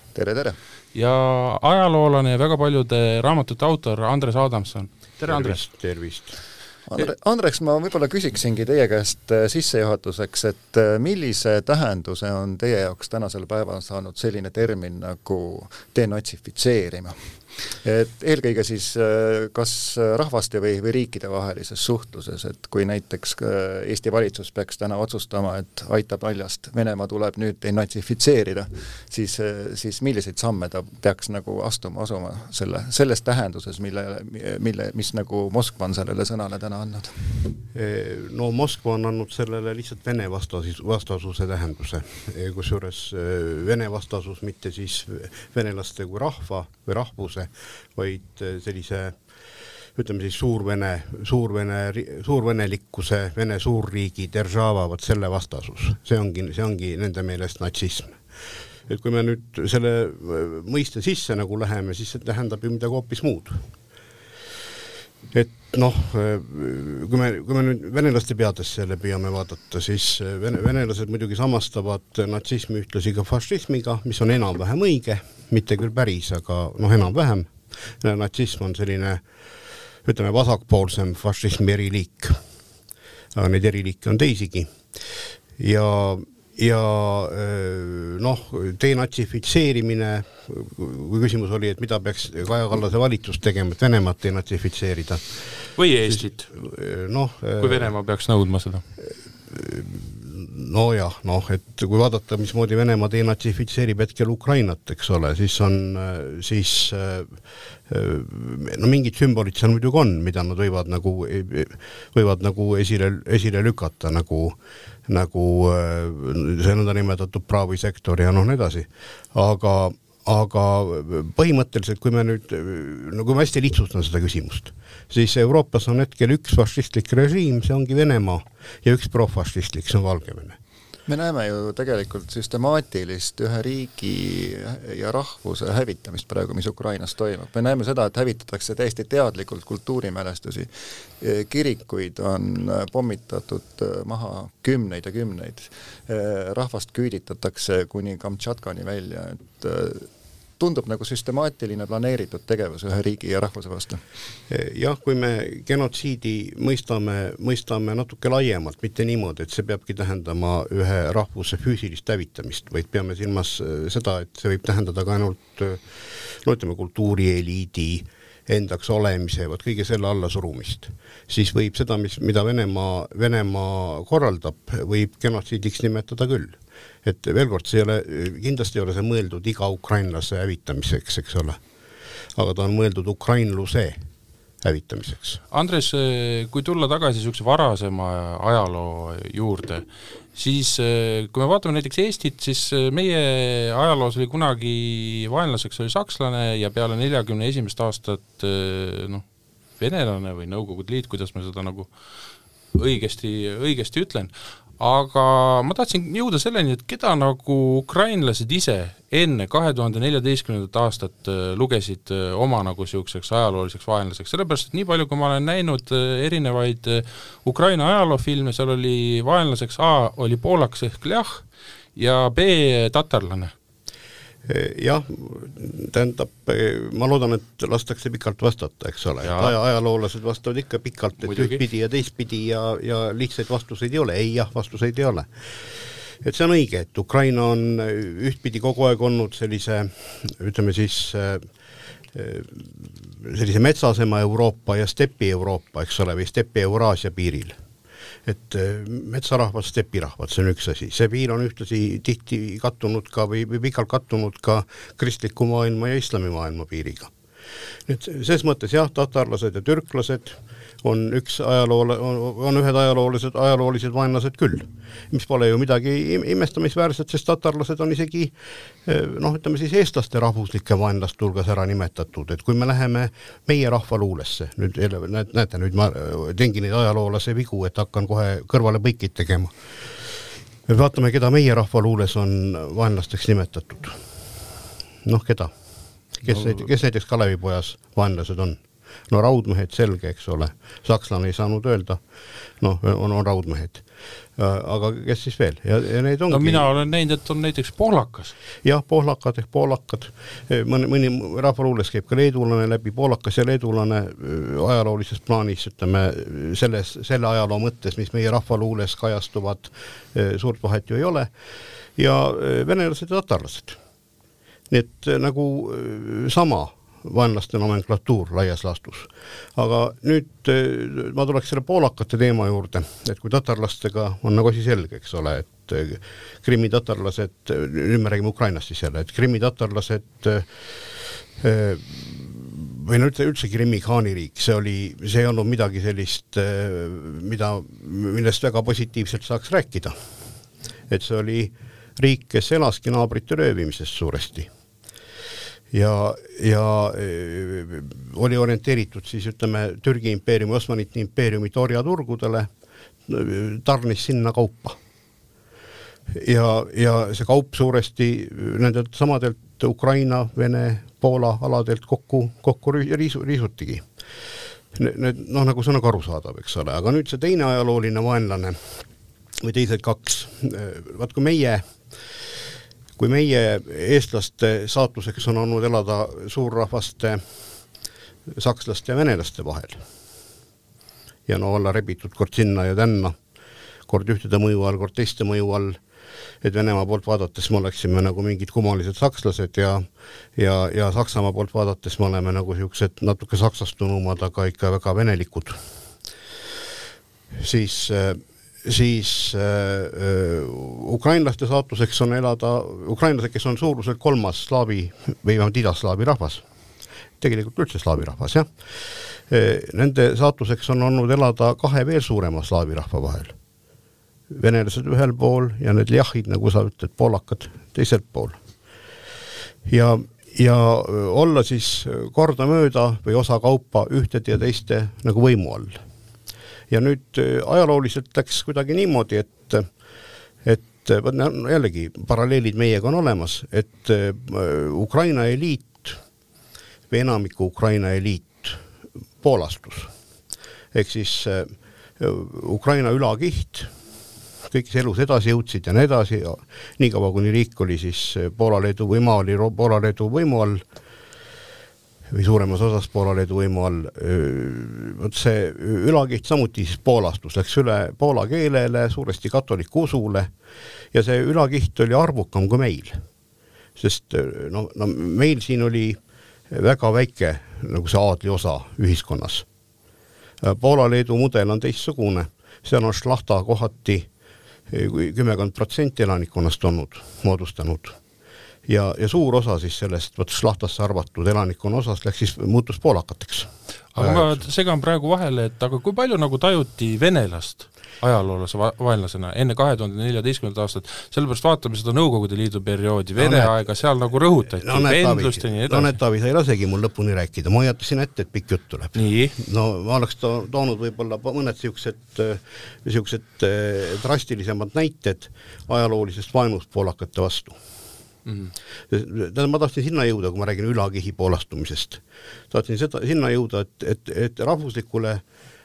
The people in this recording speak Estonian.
tere, tere! ja ajaloolane ja väga paljude raamatute autor Andres Adamson, tere Andres! tervist! Andre, Andreks, ma võib-olla küsiksingi teie käest äh, sissejuhatuseks, et millise tähenduse on teie jaoks tänasel päeval saanud selline termin nagu denatsifitseerima? Et eelkõige siis äh, kas rahvaste või, või riikide vahelises suhtluses, et kui näiteks äh, Eesti valitsus peaks täna otsustama, et aitab naljast, Venemaa tuleb nüüd denatsifitseerida, siis, äh, siis milliseid samme ta peaks nagu astuma, asuma selle, selles tähenduses, mille, mille, mis nagu Moskva on sellele sõnale täna andnud? no Moskva on andnud sellele lihtsalt Vene vastasis, vastasuse tähenduse, kusjuures Vene vastasus mitte siis venelaste kui rahva või rahvuse, vaid äh, sellise ütleme siis suurvene, suurvene, suurvenelikkuse, Vene suurriigi, deržaava, vot selle vastasus, see ongi, see ongi nende meelest natsism. et kui me nüüd selle äh, mõiste sisse nagu läheme, siis see tähendab ju midagi hoopis muud. et noh, äh, kui me, kui me nüüd venelaste peadesse jälle püüame vaadata, siis vene, venelased muidugi samastavad natsismi ühtlasi ka fašismiga, mis on enam-vähem õige, mitte küll päris, aga noh, enam-vähem natsism on selline ütleme, vasakpoolsem fašismi eriliik. aga neid eriliike on teisigi. ja, ja noh, denatsifitseerimine, kui küsimus oli, et mida peaks Kaja Kallase valitsus tegema, et Venemaad denatsifitseerida. või Eestit, noh. kui Venemaa peaks nõudma seda nojah, noh, et kui vaadata, mismoodi Venemaa denatsifitseerib hetkel Ukrainat, eks ole, siis on, siis no mingid sümbolid seal muidugi on, mida nad võivad nagu, võivad nagu esile, esile lükata, nagu, nagu see nõndanimetatud Pravi sektor ja noh, nii edasi. aga, aga põhimõtteliselt, kui me nüüd, no kui ma hästi lihtsustan seda küsimust, siis Euroopas on hetkel üks fašistlik režiim, see ongi Venemaa, ja üks profašistlik, see on Valgevene me näeme ju tegelikult süstemaatilist ühe riigi ja rahvuse hävitamist praegu, mis Ukrainas toimub. me näeme seda, et hävitatakse täiesti teadlikult kultuurimälestusi, kirikuid on pommitatud maha kümneid ja kümneid, rahvast küüditatakse kuni Kamtšatkani välja, et tundub nagu süstemaatiline planeeritud tegevus ühe riigi ja rahvuse vastu. jah, kui me genotsiidi mõistame, mõistame natuke laiemalt, mitte niimoodi, et see peabki tähendama ühe rahvuse füüsilist hävitamist, vaid peame silmas äh, seda, et see võib tähendada ka ainult äh, no ütleme, kultuurieliidi endaks olemise, vot kõige selle allasurumist, siis võib seda, mis, mida Venemaa, Venemaa korraldab, võib genotsiidiks nimetada küll et veel kord, see ei ole, kindlasti ei ole see mõeldud iga ukrainlase hävitamiseks, eks ole. aga ta on mõeldud ukrainluse hävitamiseks. Andres, kui tulla tagasi niisuguse varasema ajaloo juurde, siis kui me vaatame näiteks Eestit, siis meie ajaloos oli kunagi vaenlaseks oli sakslane ja peale neljakümne esimest aastat noh, venelane või Nõukogude Liit, kuidas ma seda nagu õigesti, õigesti ütlen, aga ma tahtsin jõuda selleni, et keda nagu ukrainlased ise enne kahe tuhande neljateistkümnendat aastat äh, lugesid äh, oma nagu niisuguseks ajalooliseks vaenlaseks, sellepärast et nii palju, kui ma olen näinud äh, erinevaid Ukraina ajaloofilme, seal oli vaenlaseks A oli poolakas ehk Ljah ja B tatarlane jah, tähendab, ma loodan, et lastakse pikalt vastata, eks ole, aja, ajaloolased vastavad ikka pikalt, et ühtpidi ja teistpidi ja, ja lihtsaid vastuseid ei ole, ei-jah vastuseid ei ole. et see on õige, et Ukraina on ühtpidi kogu aeg olnud sellise, ütleme siis sellise metsasema Euroopa ja stepi Euroopa, eks ole, või stepi Euraasia piiril et äh, metsarahvad, stepirahvad, see on üks asi, see piir on ühtlasi tihti kattunud ka või, või pikalt kattunud ka kristliku maailma ja islamimaailma piiriga. Nüüd ses mõttes jah, tatarlased ja türklased on üks ajaloole, on ühed ajaloolised, ajaloolised vaenlased küll. mis pole ju midagi imestamisväärset, sest tatarlased on isegi eh, noh, ütleme siis eestlaste rahvuslike vaenlaste hulgas ära nimetatud, et kui me läheme meie rahvaluulesse, nüüd näete, näete, nüüd ma eh, teengi neid ajaloolase vigu, et hakkan kohe kõrvalepõikid tegema. me vaatame, keda meie rahvaluules on vaenlasteks nimetatud. noh, keda? Kes no,, kes näiteks Kalevipojas vaenlased on? no raudmehed selge, eks ole, sakslane ei saanud öelda, noh, on, on raudmehed aga kes siis veel ja, ja need ongi. no mina olen näinud, et on näiteks poolakas. jah, poolakad ehk poolakad, mõni, mõni rahvaluules käib ka leedulane läbi, poolakas ja leedulane ajaloolises plaanis, ütleme selles, selle ajaloo mõttes, mis meie rahvaluules kajastuvad, suurt vahet ju ei ole. ja venelased ja tatarlased. Nii et nagu sama vaenlaste nomenklatuur laias laastus. aga nüüd eh, ma tuleks selle poolakate teema juurde, et kui tatarlastega on nagu asi selge, eks ole, et eh, Krimmi tatarlased, nüüd me räägime Ukrainast siis jälle, et Krimmi tatarlased eh, või no üldse, üldse Krimmi khaaniriik, see oli, see ei olnud midagi sellist, mida, millest väga positiivselt saaks rääkida. et see oli riik, kes elaski naabrite röövimisest suuresti ja, ja äh, oli orienteeritud siis ütleme Türgi impeeriumi, Osmanite impeeriumi orjaturgudele, tarnis sinna kaupa. ja, ja see kaup suuresti nendelt samadelt Ukraina, Vene, Poola aladelt kokku, kokku riisu, riisutigi. Need noh, nagu see on nagu arusaadav, eks ole, aga nüüd see teine ajalooline vaenlane või teised kaks, vaat kui meie äh, kui meie eestlaste saatuseks on olnud elada suurrahvaste, sakslaste ja venelaste vahel ja no olla rebitud kord sinna ja tänna, kord ühtede mõju all, kord teiste mõju all, et Venemaa poolt vaadates me oleksime nagu mingid kummalised sakslased ja ja, ja Saksamaa poolt vaadates me oleme nagu niisugused natuke saksastunumad, aga ikka väga venelikud, siis äh, siis äh, äh, ukrainlaste saatuseks on elada, ukrainlased, kes on suuruselt kolmas slaavi või vähemalt idaslaavi rahvas, tegelikult üldse slaavi rahvas, jah äh,, nende saatuseks on olnud elada kahe veel suurema slaavi rahva vahel. venelased ühel pool ja need ljahhid, nagu sa ütled, poolakad teiselt pool. ja, ja olla siis kordamööda või osakaupa ühtede ja teiste nagu võimu all ja nüüd äh, ajalooliselt läks kuidagi niimoodi, et, et no jällegi paralleelid meiega on olemas, et äh, Ukraina eliit või enamiku Ukraina eliit poolastus. Ehk siis äh, Ukraina ülakiht kõik elus edasi jõudsid ja nii edasi, niikaua kuni riik oli siis Poola-Leedu või maa oli Poola-Leedu võimu all või suuremas osas Poola-Leedu võimu all, vot see ülakiht samuti siis poolastus, läks üle poola keelele, suuresti katoliku usule ja see ülakiht oli arvukam kui meil. sest no, no meil siin oli väga väike nagu see aadli osa ühiskonnas. Poola-Leedu mudel on teistsugune, seal on šlahta kohati kümmekond protsenti elanikkonnast olnud, moodustanud ja, ja suur osa siis sellest vot Šlahtasse arvatud elanikkonna osast läks siis, muutus poolakateks. aga ma segan praegu vahele, et aga kui palju nagu tajuti venelast ajaloolase va-, vaenlasena enne kahe tuhande neljateistkümnendat aastat, sellepärast vaatame seda Nõukogude Liidu perioodi, Vene no, aega, seal nagu rõhutati no, vendlust ja nii edasi. no näed, Taavi, sa ei lasegi mul lõpuni rääkida, ma hoiatasin ette, et pikk jutt tuleb. no ma oleks to toonud võib-olla mõned niisugused, niisugused äh, drastilisemad näited ajaloolisest vaenust poolakate vastu mm. -hmm. tähendab, ma tahtsin sinna jõuda, kui ma räägin ülakihi poolastumisest. tahtsin seda, sinna jõuda, et, et, et rahvuslikule